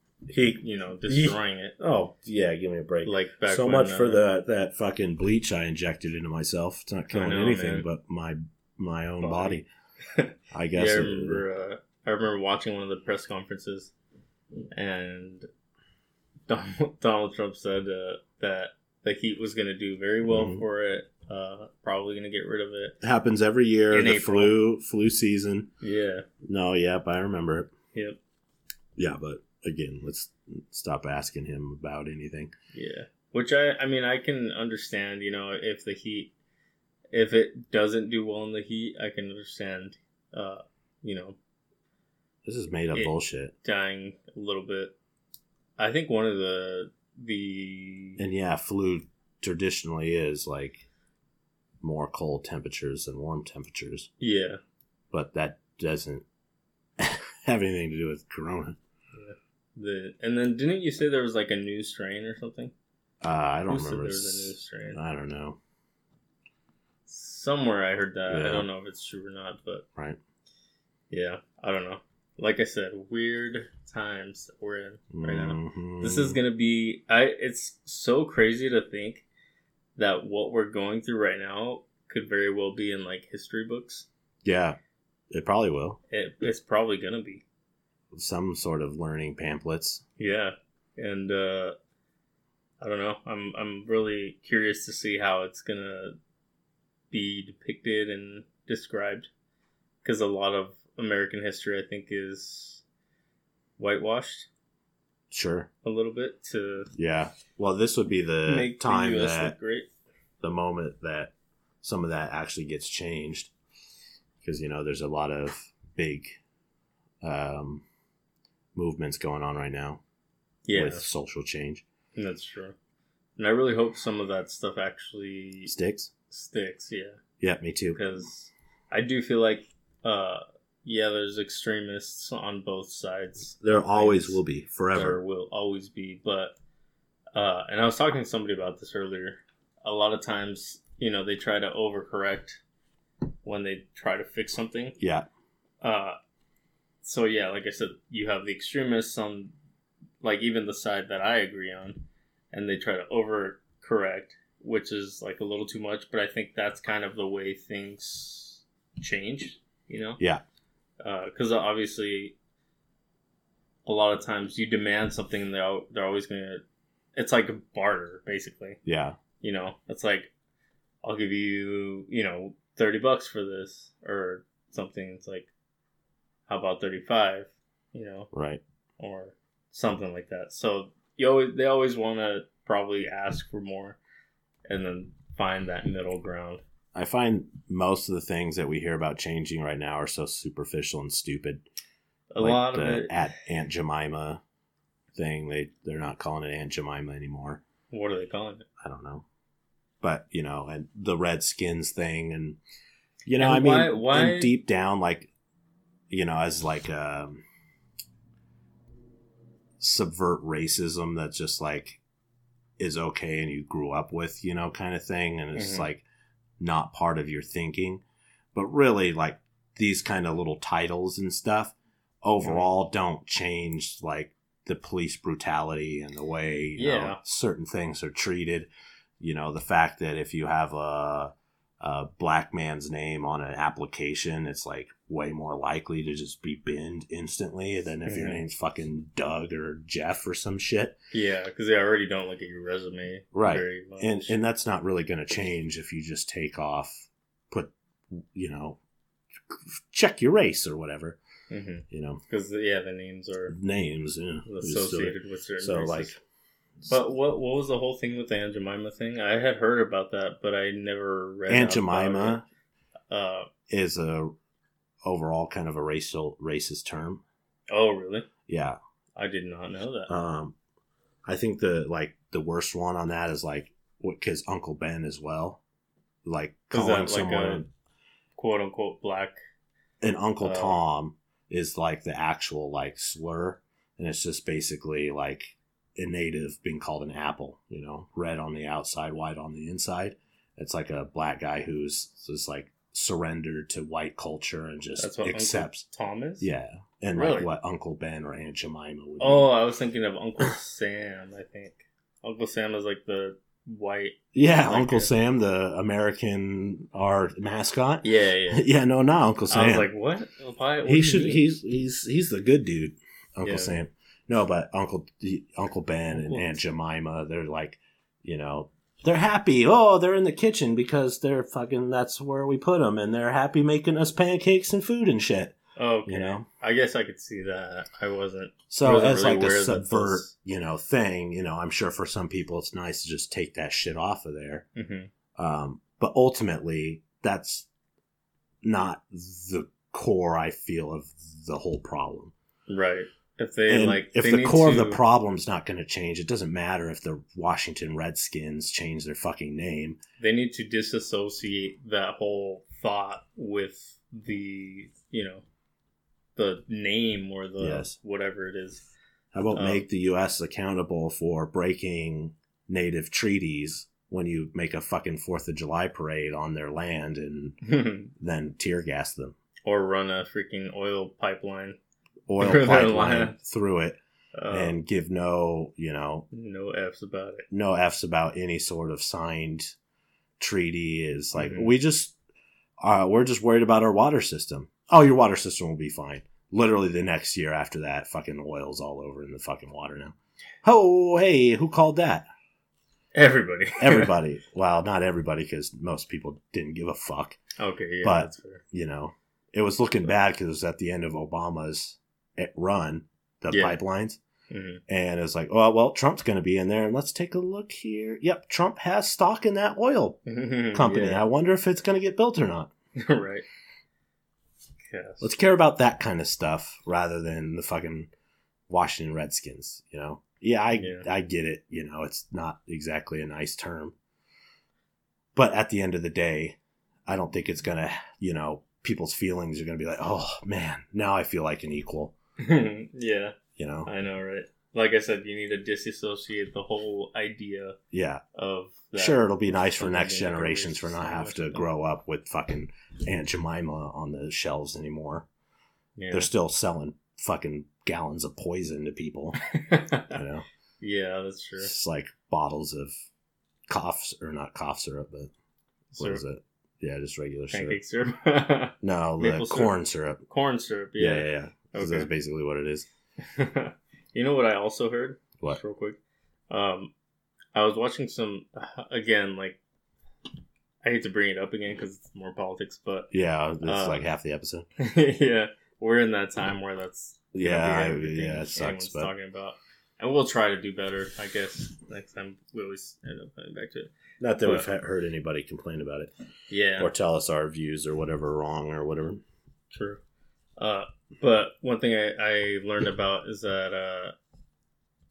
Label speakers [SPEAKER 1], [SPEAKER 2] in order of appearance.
[SPEAKER 1] he, you know, destroying it.
[SPEAKER 2] Oh, yeah, give me a break.
[SPEAKER 1] Like back
[SPEAKER 2] so
[SPEAKER 1] when,
[SPEAKER 2] much for
[SPEAKER 1] uh,
[SPEAKER 2] that that fucking bleach I injected into myself. It's not killing
[SPEAKER 1] know,
[SPEAKER 2] anything
[SPEAKER 1] man.
[SPEAKER 2] but my my own
[SPEAKER 1] Body.
[SPEAKER 2] body. I
[SPEAKER 1] Yeah,
[SPEAKER 2] guess.
[SPEAKER 1] I
[SPEAKER 2] it-
[SPEAKER 1] remember. Uh, I remember watching one of the press conferences, and Donald, Donald Trump said uh, that the heat was going to do very well
[SPEAKER 2] Mhm.
[SPEAKER 1] for it. Uh, probably going to get rid of it.
[SPEAKER 2] it happens every year.
[SPEAKER 1] In
[SPEAKER 2] the
[SPEAKER 1] April.
[SPEAKER 2] flu flu season.
[SPEAKER 1] Yeah,
[SPEAKER 2] No, yep, I remember it.
[SPEAKER 1] Yep.
[SPEAKER 2] Yeah, but again, let's stop asking him about anything.
[SPEAKER 1] yeah. Which I, I mean, I can understand. You know, if the heat, if it doesn't do well in the heat, I can understand. Uh, you know,
[SPEAKER 2] This is made up
[SPEAKER 1] It-
[SPEAKER 2] bullshit.
[SPEAKER 1] dying a little bit. I think one of the the
[SPEAKER 2] And yeah, flu traditionally is like more cold temperatures than warm temperatures,
[SPEAKER 1] yeah
[SPEAKER 2] but that doesn't have anything to do with corona.
[SPEAKER 1] the and then didn't you say there was like a new strain or something?
[SPEAKER 2] Uh, I don't
[SPEAKER 1] Who said
[SPEAKER 2] remember.
[SPEAKER 1] There was a new
[SPEAKER 2] s-
[SPEAKER 1] strain.
[SPEAKER 2] I don't know.
[SPEAKER 1] Somewhere I heard that. I
[SPEAKER 2] Yeah.
[SPEAKER 1] don't know if it's true or not, but
[SPEAKER 2] Right.
[SPEAKER 1] Yeah, I don't know. Like I said, weird times that we're in right now.
[SPEAKER 2] Mhm.
[SPEAKER 1] This is gonna be. I. It's so crazy to think that what we're going through right now could very well be in like history books.
[SPEAKER 2] yeah. It probably will.
[SPEAKER 1] It, it's probably gonna be.
[SPEAKER 2] Some sort of learning pamphlets.
[SPEAKER 1] Yeah, and uh, I don't know. I'm I'm really curious to see how it's gonna be depicted and described, because a lot of American history, I think, is whitewashed
[SPEAKER 2] Sure.
[SPEAKER 1] a little bit to
[SPEAKER 2] Yeah. Well, this would be the
[SPEAKER 1] make
[SPEAKER 2] time
[SPEAKER 1] the U.S.
[SPEAKER 2] that
[SPEAKER 1] look great.
[SPEAKER 2] the moment that some of that actually gets changed because you know there's a lot of big um, movements going on right now
[SPEAKER 1] Yeah,
[SPEAKER 2] with social change
[SPEAKER 1] that's true. And I really hope some of that stuff actually
[SPEAKER 2] sticks
[SPEAKER 1] sticks. Yeah.
[SPEAKER 2] yeah me too
[SPEAKER 1] because I do feel like, uh, yeah, there's extremists on both sides.
[SPEAKER 2] there always will be
[SPEAKER 1] There
[SPEAKER 2] forever
[SPEAKER 1] will always be, but uh, and I was talking to somebody about this earlier. A lot of times, you know, they try to overcorrect when they try to fix something.
[SPEAKER 2] yeah
[SPEAKER 1] Uh, so yeah, like I said, you have the extremists on, like even the side that I agree on, and they try to overcorrect, which is like a little too much. But I think that's kind of the way things change, you know?
[SPEAKER 2] Yeah.
[SPEAKER 1] Because obviously, a lot of times you demand something, and they're al- they're always gonna. It's like a barter, basically.
[SPEAKER 2] yeah
[SPEAKER 1] You know, it's like I'll give you, you know, thirty bucks for this or something. It's like, how about thirty five? You know,
[SPEAKER 2] right
[SPEAKER 1] or something like that. So you always they always want to probably ask for more, and then find that middle ground.
[SPEAKER 2] i find most of the things that we hear about changing right now are so superficial and stupid
[SPEAKER 1] A
[SPEAKER 2] Like
[SPEAKER 1] lot of
[SPEAKER 2] the
[SPEAKER 1] it.
[SPEAKER 2] at aunt jemima thing they they're not calling it aunt jemima anymore
[SPEAKER 1] what are they calling it?
[SPEAKER 2] I don't know. But you know, and the Redskins thing, and you know,
[SPEAKER 1] And
[SPEAKER 2] I mean,
[SPEAKER 1] why- why-
[SPEAKER 2] and deep down, like you know, as like um, subvert racism that's just like is okay and you grew up with, you know, kind of thing, and it's
[SPEAKER 1] Mhm.
[SPEAKER 2] like not part of your thinking. But really, like these kind of little titles and stuff
[SPEAKER 1] Mm-hmm.
[SPEAKER 2] overall don't change like the police brutality and the way you know,
[SPEAKER 1] Yeah.
[SPEAKER 2] certain things are treated. You know, the fact that if you have a, a black man's name on an application, it's like way more likely to just be binned instantly than if your
[SPEAKER 1] Mhm.
[SPEAKER 2] name's fucking Doug or Jeff or some shit.
[SPEAKER 1] Yeah, because they already don't look at your resume
[SPEAKER 2] Right.
[SPEAKER 1] very much.
[SPEAKER 2] And and that's not really going to change if you just take off, put, you know, check your race or whatever.
[SPEAKER 1] Mhm.
[SPEAKER 2] You know,
[SPEAKER 1] 'Cause, yeah, the names are
[SPEAKER 2] names yeah, Just sort of-
[SPEAKER 1] associated with certain.
[SPEAKER 2] so
[SPEAKER 1] races.
[SPEAKER 2] like
[SPEAKER 1] But what what was the whole thing with the Aunt Jemima thing? I had heard about that, but I never read.
[SPEAKER 2] Aunt
[SPEAKER 1] out about
[SPEAKER 2] Jemima
[SPEAKER 1] it. Uh,
[SPEAKER 2] is a overall kind of a racial racist term.
[SPEAKER 1] oh, really?
[SPEAKER 2] Yeah.
[SPEAKER 1] I did not know that.
[SPEAKER 2] Um I think the like the worst one on that is like because Uncle Ben as well, like
[SPEAKER 1] Is
[SPEAKER 2] calling
[SPEAKER 1] that like
[SPEAKER 2] someone
[SPEAKER 1] a- quote unquote black.
[SPEAKER 2] and Uncle
[SPEAKER 1] Oh.
[SPEAKER 2] Tom is like the actual like slur, and it's just basically like a native being called an apple. You know, red on the outside, white on the inside. It's like a black guy who's just like surrendered to white culture and just
[SPEAKER 1] That's what Uncle-
[SPEAKER 2] accepts.
[SPEAKER 1] Thomas.
[SPEAKER 2] Yeah, and like
[SPEAKER 1] Really?
[SPEAKER 2] what Uncle Ben or Aunt Jemima would.
[SPEAKER 1] Oh, I was thinking of Uncle Sam. I think Uncle Sam is like the white.
[SPEAKER 2] be. yeah,
[SPEAKER 1] like uh,
[SPEAKER 2] Uncle
[SPEAKER 1] it.
[SPEAKER 2] Sam, the American our mascot.
[SPEAKER 1] Yeah, yeah.
[SPEAKER 2] Yeah, no, not Uncle Sam.
[SPEAKER 1] I was like, what? Why? what
[SPEAKER 2] he
[SPEAKER 1] do
[SPEAKER 2] should
[SPEAKER 1] you mean?
[SPEAKER 2] he's he's he's the good dude uncle
[SPEAKER 1] Yeah.
[SPEAKER 2] sam no but uncle the- uncle ben and
[SPEAKER 1] Uncle-
[SPEAKER 2] aunt jemima they're like you know they're happy oh they're in the kitchen because they're fucking that's where we put them and they're happy making us pancakes and food and shit
[SPEAKER 1] Oh, Okay.
[SPEAKER 2] you know
[SPEAKER 1] I guess I could see that. I wasn't.
[SPEAKER 2] so
[SPEAKER 1] Wasn't
[SPEAKER 2] as
[SPEAKER 1] really
[SPEAKER 2] like a
[SPEAKER 1] aware that
[SPEAKER 2] subvert
[SPEAKER 1] this-
[SPEAKER 2] you know thing you know i'm sure for some people it's nice to just take that shit off of there
[SPEAKER 1] Mhm.
[SPEAKER 2] um, but ultimately that's not the core i feel of the whole problem
[SPEAKER 1] Right. If they
[SPEAKER 2] And
[SPEAKER 1] like,
[SPEAKER 2] if
[SPEAKER 1] they
[SPEAKER 2] the
[SPEAKER 1] need
[SPEAKER 2] core of
[SPEAKER 1] to-
[SPEAKER 2] the problem's not going to change, it doesn't matter if the Washington Redskins change their fucking name.
[SPEAKER 1] they need to disassociate that whole thought with the you know the name or the
[SPEAKER 2] Yes.
[SPEAKER 1] whatever it is
[SPEAKER 2] How about
[SPEAKER 1] Oh.
[SPEAKER 2] make the U.S. accountable for breaking native treaties when you make a fucking Fourth of July parade on their land and then tear gas them,
[SPEAKER 1] or run a freaking oil pipeline
[SPEAKER 2] oil
[SPEAKER 1] Their
[SPEAKER 2] pipeline
[SPEAKER 1] land.
[SPEAKER 2] through it,
[SPEAKER 1] uh,
[SPEAKER 2] and give no, you know,
[SPEAKER 1] no f's about it
[SPEAKER 2] no f's about any sort of signed treaty is like
[SPEAKER 1] Mhm.
[SPEAKER 2] we just uh, we're just worried about our water system oh your water system will be fine literally the next year after that fucking oil's all over in the fucking water now oh hey who called that
[SPEAKER 1] everybody
[SPEAKER 2] everybody well not everybody because most people didn't give a fuck
[SPEAKER 1] okay yeah
[SPEAKER 2] But-
[SPEAKER 1] that's fair.
[SPEAKER 2] you know it was looking bad because it was at the end of obama's eh, run the
[SPEAKER 1] Yeah.
[SPEAKER 2] pipelines
[SPEAKER 1] Mhm.
[SPEAKER 2] and it's like, oh well, Trump's going to be in there, and let's take a look here. Yep, Trump has stock in that oil company. I
[SPEAKER 1] Mm-hmm. Yeah,
[SPEAKER 2] wonder if it's going to get built or not.
[SPEAKER 1] right yes.
[SPEAKER 2] Let's care about that kind of stuff rather than the fucking Washington Redskins, you know? Yeah, I
[SPEAKER 1] Yeah.
[SPEAKER 2] I get it, you know, it's not exactly a nice term. But at the end of the day, I don't think it's going to, you know, people's feelings are going to be like, "Oh, man, now I feel like an equal,"
[SPEAKER 1] yeah
[SPEAKER 2] you know?
[SPEAKER 1] i know right like i said you need to disassociate the whole idea
[SPEAKER 2] Yeah.
[SPEAKER 1] of that
[SPEAKER 2] Sure, it'll be nice for
[SPEAKER 1] Something
[SPEAKER 2] next
[SPEAKER 1] that everybody's
[SPEAKER 2] generations for not
[SPEAKER 1] so
[SPEAKER 2] have
[SPEAKER 1] much
[SPEAKER 2] to
[SPEAKER 1] about.
[SPEAKER 2] grow up with fucking Aunt Jemima on the shelves anymore.
[SPEAKER 1] yeah.
[SPEAKER 2] they're still selling fucking gallons of poison to people. You know,
[SPEAKER 1] yeah that's true
[SPEAKER 2] it's like bottles of coughs or not cough syrup, but what
[SPEAKER 1] Syrup.
[SPEAKER 2] is it? Yeah, just regular syrup.
[SPEAKER 1] pancake syrup,
[SPEAKER 2] No,
[SPEAKER 1] Maple
[SPEAKER 2] the
[SPEAKER 1] syrup.
[SPEAKER 2] corn syrup.
[SPEAKER 1] corn syrup.
[SPEAKER 2] Yeah,
[SPEAKER 1] Yeah.
[SPEAKER 2] yeah, yeah. That's
[SPEAKER 1] Okay.
[SPEAKER 2] basically what it is.
[SPEAKER 1] you know what I also heard?
[SPEAKER 2] What?
[SPEAKER 1] Just real quick. Um, I was watching some again. Like, I hate to bring it up again because it's more politics, but
[SPEAKER 2] Yeah, it's
[SPEAKER 1] Uh,
[SPEAKER 2] like half the episode.
[SPEAKER 1] yeah, we're in that time where that's gonna
[SPEAKER 2] Yeah,
[SPEAKER 1] be
[SPEAKER 2] I,
[SPEAKER 1] everything
[SPEAKER 2] yeah, it sucks,
[SPEAKER 1] anyone's
[SPEAKER 2] but
[SPEAKER 1] talking about. And we'll try to do better, I guess. Next time we always end up coming back to it.
[SPEAKER 2] not that
[SPEAKER 1] but-
[SPEAKER 2] we've ha- heard anybody complain about it
[SPEAKER 1] Yeah,
[SPEAKER 2] or tell us our views or whatever wrong or whatever.
[SPEAKER 1] True. Uh, but one thing I, I learned about is that uh,